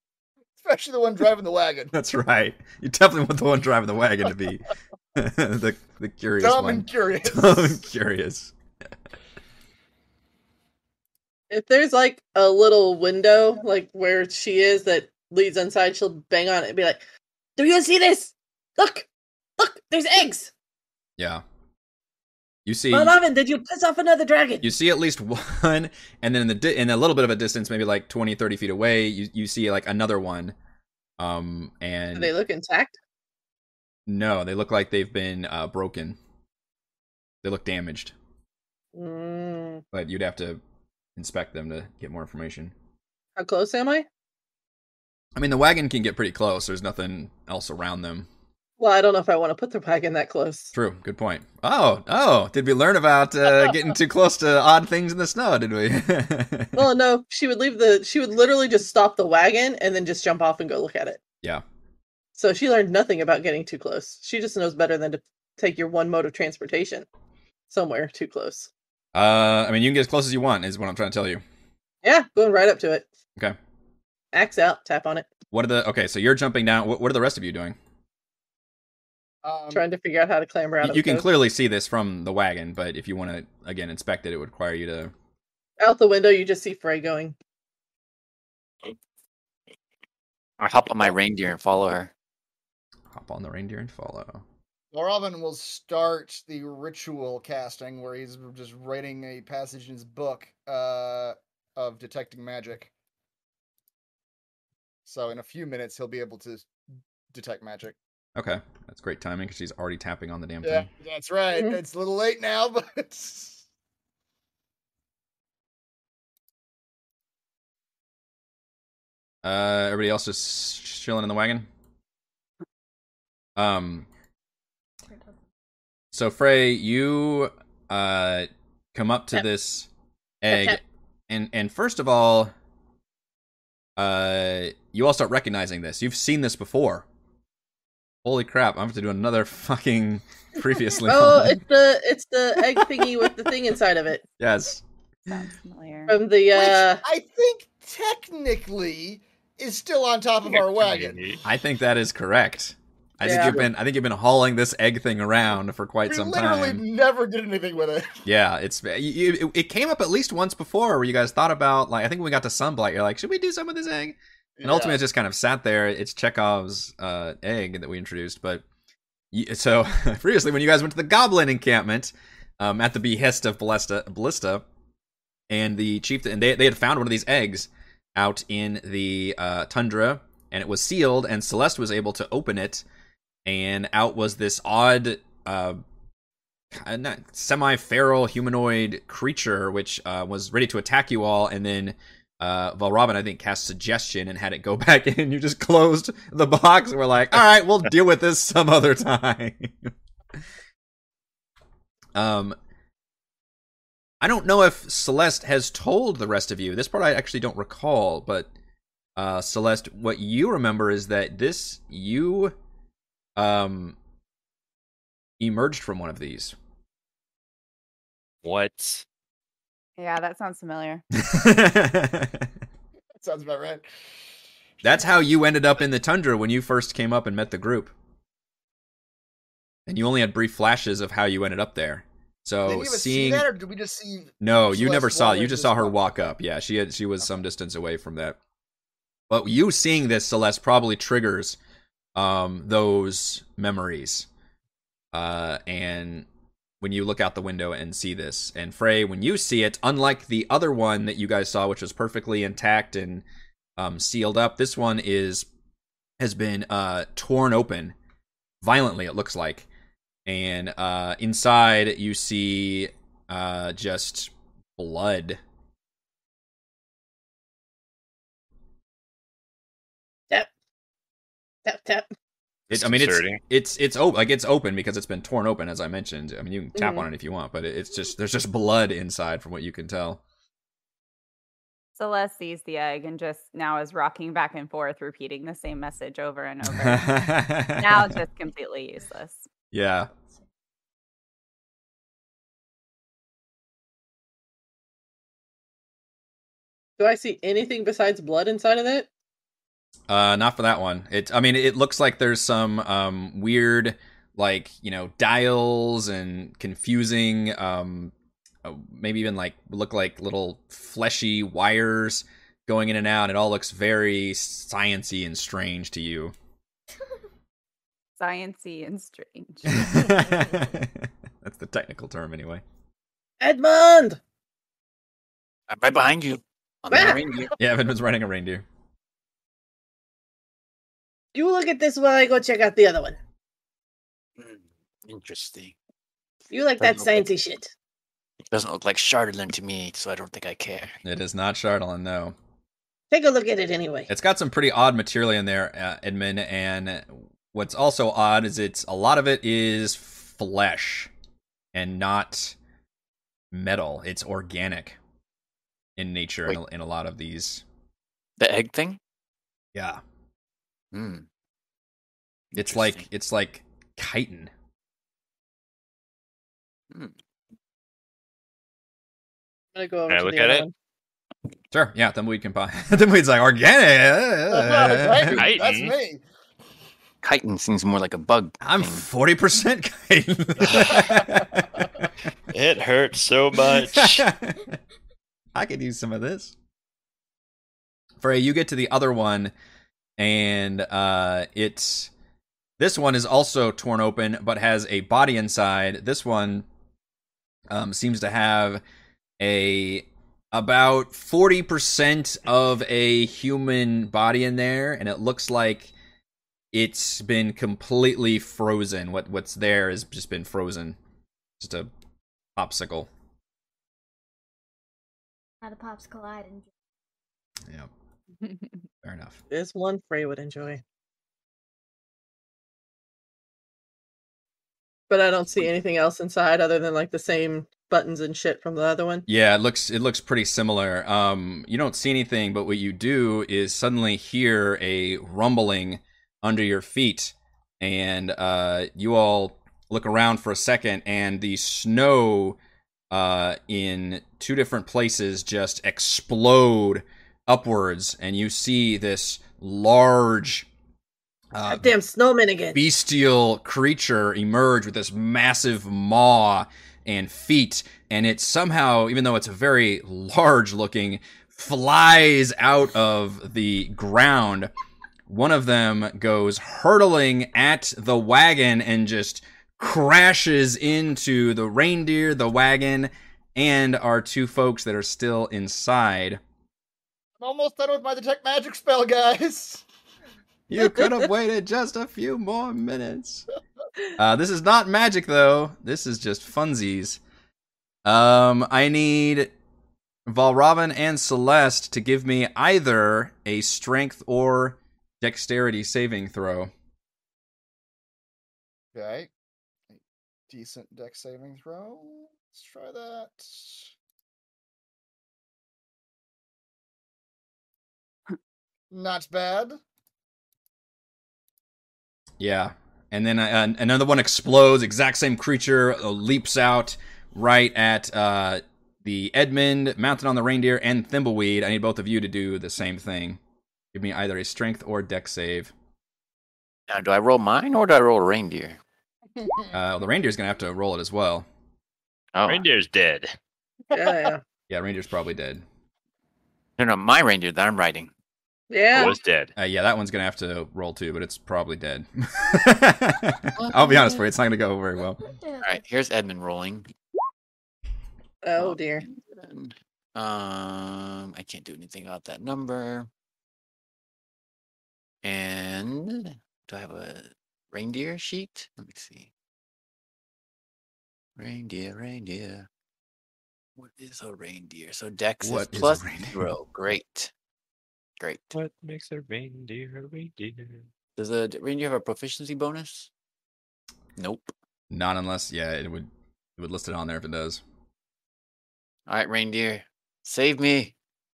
Especially the one driving the wagon. That's right. You definitely want the one driving the wagon to be the the curious Dumb one. and curious. I'm curious. If there's like a little window, like where she is that leads inside, she'll bang on it and be like, "Do you see this? Look, look, there's eggs. Yeah. You see, Malavin, did you piss off another dragon? you see at least one, and then in the di- in a little bit of a distance, maybe like 20, 30 feet away, you you see like another one. Um, Do and they look intact? no, they look like they've been uh, broken. They look damaged, Mm, but you'd have to inspect them to get more information. how close am I? I mean, the wagon can get pretty close. There's nothing else around them. Well, I don't know if I want to put the wagon that close. True. Good point. Oh, oh, did we learn about uh, getting too close to odd things in the snow? Did we? Well, no, she would leave the. She would literally just stop the wagon and then just jump off and go look at it. Yeah. So she learned nothing about getting too close. She just knows better than to take your one mode of transportation somewhere too close. Uh, I mean, you can get as close as you want. Is what I'm trying to tell you. Yeah, going right up to it. Okay. Axe out, tap on it, What are the okay? So you're jumping down. What, what are the rest of you doing? Um, trying to figure out how to clamber out. You, of you can those- clearly see this from the wagon, but if you want to again inspect it, it would require you to. out the window. You just see Frey going. Or hop on my reindeer and follow her. Hop on the reindeer and follow. Robin will start the ritual casting where he's just writing a passage in his book uh, of detecting magic. So in a few minutes, he'll be able to detect magic. Okay, that's great timing because she's already tapping on the damn Yeah, thing. that's right. Mhm. It's a little late now, but Uh, everybody else is chilling in the wagon. Um, so Frey, you uh come up to Tap. this Tap, egg, tap. and and first of all, uh, you all start recognizing this. You've seen this before. Holy crap! I'm gonna have to do another fucking previously. Oh, on. it's the it's the egg thingy with the thing inside of it yes, Sounds familiar. from the. uh which I think technically is still on top of our wagon. I think that is correct. I think Yeah. you've been I think you've been hauling this egg thing around for quite We some literally time. never did anything with it. Yeah, it's you- you- it came up at least once before where you guys thought about like I think when we got to Sunblight, you're like, should we do some of this egg? And ultimately, it just kind of sat there. It's Chekhov's uh, egg that we introduced, but y- so previously when you guys went to the Goblin encampment um, at the behest of Ballista, Ballista and the chief, and they they had found one of these eggs out in the uh, tundra, and it was sealed, and Celeste was able to open it, and out was this odd. Uh, uh, not semi-feral humanoid creature, which uh, was ready to attack you all, and then uh, Valrobin, I think, cast suggestion and had it go back in. You just closed the box and were like, "All right, we'll deal with this some other time." um, I don't know if Celeste has told the rest of you. This part I actually don't recall, but uh, Celeste, what you remember is that this you um emerged from one of these. What? Yeah, that sounds familiar. That sounds about right. That's how you ended up in the tundra when you first came up and met the group. And you only had brief flashes of how you ended up there. Did So you even see Oh, seeing that, or did we just see? no, She you was never saw it. You just swallowing this saw her one. walk up. Yeah, she had, she was some distance away from that. But you seeing this, Celeste, probably triggers um, those memories Uh, and when you look out the window and see this, and Frey, when you see it, unlike the other one that you guys saw, which was perfectly intact and um, sealed up, this one is has been uh, torn open violently. It looks like, and uh, inside you see uh, just blood. Tap tap. It, I mean, it's Disconcerting. it's it's open like it's open because it's been torn open as I mentioned. I mean, you can tap Mhm. on it if you want, but it, it's just there's just blood inside from what you can tell. Celeste sees the egg and just now is rocking back and forth, repeating the same message over and over. now now just completely useless. yeah, Do I see anything besides blood inside of it? uh, not for that one. It I mean, it looks like there's some um weird like you know dials and confusing um uh, maybe even like look like little fleshy wires going in and out. It all looks very sciency and strange to you. Sciency and strange. That's the technical term, anyway. Edmund. I'm right behind you. I'm Ah! behind you. Yeah, Edmund's riding a reindeer. You look at this while I go check out the other one. Hmm, Interesting. You like that Doesn't look sciencey shit. It doesn't look like Shardlin to me, so I don't think I care. It is not Shardalin, no. Take a look at it anyway. It's got some pretty odd material in there, uh, Edmund, and what's also odd is it's a lot of it is flesh and not metal. It's organic in nature in a, in a lot of these. The egg thing? Yeah, Hmm. it's like Interesting. it's like chitin. I'm gonna go over Can I to look the at other it? one. Sure, yeah, Thimbleweed can buy. Thimbleweed's like organic. Right? That's Titan. me. Chitin seems more like a bug. I'm thing. forty percent chitin. It hurts so much. I could use some of this. Frey, you get to the other one, and uh, it's this one is also torn open, but has a body inside. This one um, seems to have a about forty percent of a human body in there, and it looks like it's been completely frozen. What what's there has just been frozen, just a popsicle. How the pops collide and Yeah, fair enough. There's one Frey would enjoy. But I don't see anything else inside other than like the same buttons and shit from the other one. Yeah, it looks it looks pretty similar. Um, you don't see anything, but what you do is suddenly hear a rumbling under your feet, and uh, you all look around for a second, and the snow uh, in two different places just explode upwards, and you see this large. Uh, That damn snowman again. bestial creature emerge with this massive maw and feet, and it somehow, even though it's very large looking, flies out of the ground. One of them goes hurtling at the wagon and just crashes into the reindeer, the wagon, and our two folks that are still inside. I'm almost done with my detect magic spell, guys. You could have waited just a few more minutes. Uh, this is not magic, though. This is just funsies. Um, I need Valravn and Celeste to give me either a strength or dexterity saving throw. Okay. Decent deck saving throw. Let's try that. Not bad. Yeah. And then uh, an- another one explodes. Exact same creature uh, leaps out right at uh, the Edmund, mounted on the reindeer, and Thimbleweed. I need both of you to do the same thing. Give me either a strength or dex save. Now, do I roll mine or do I roll reindeer? Uh, the reindeer's gonna have to roll it as well. Oh, Reindeer's dead. yeah, yeah. Yeah, reindeer's probably dead. no, no, my reindeer that I'm riding. Yeah. was dead. Uh, yeah, that one's gonna have to roll too, but it's probably dead. I'll be honest with you, it's not gonna go very well. All right, here's Edmund rolling. Oh dear. Um, I can't do anything about that number. And do I have a reindeer sheet? Let me see. Reindeer, reindeer. What is a reindeer? So Dex What is is a plus reindeer? zero. Great. Great. What makes a reindeer a reindeer? Does a d- reindeer have a proficiency bonus? Nope. Not unless, yeah, it would it would list it on there if it does. All right, reindeer, save me.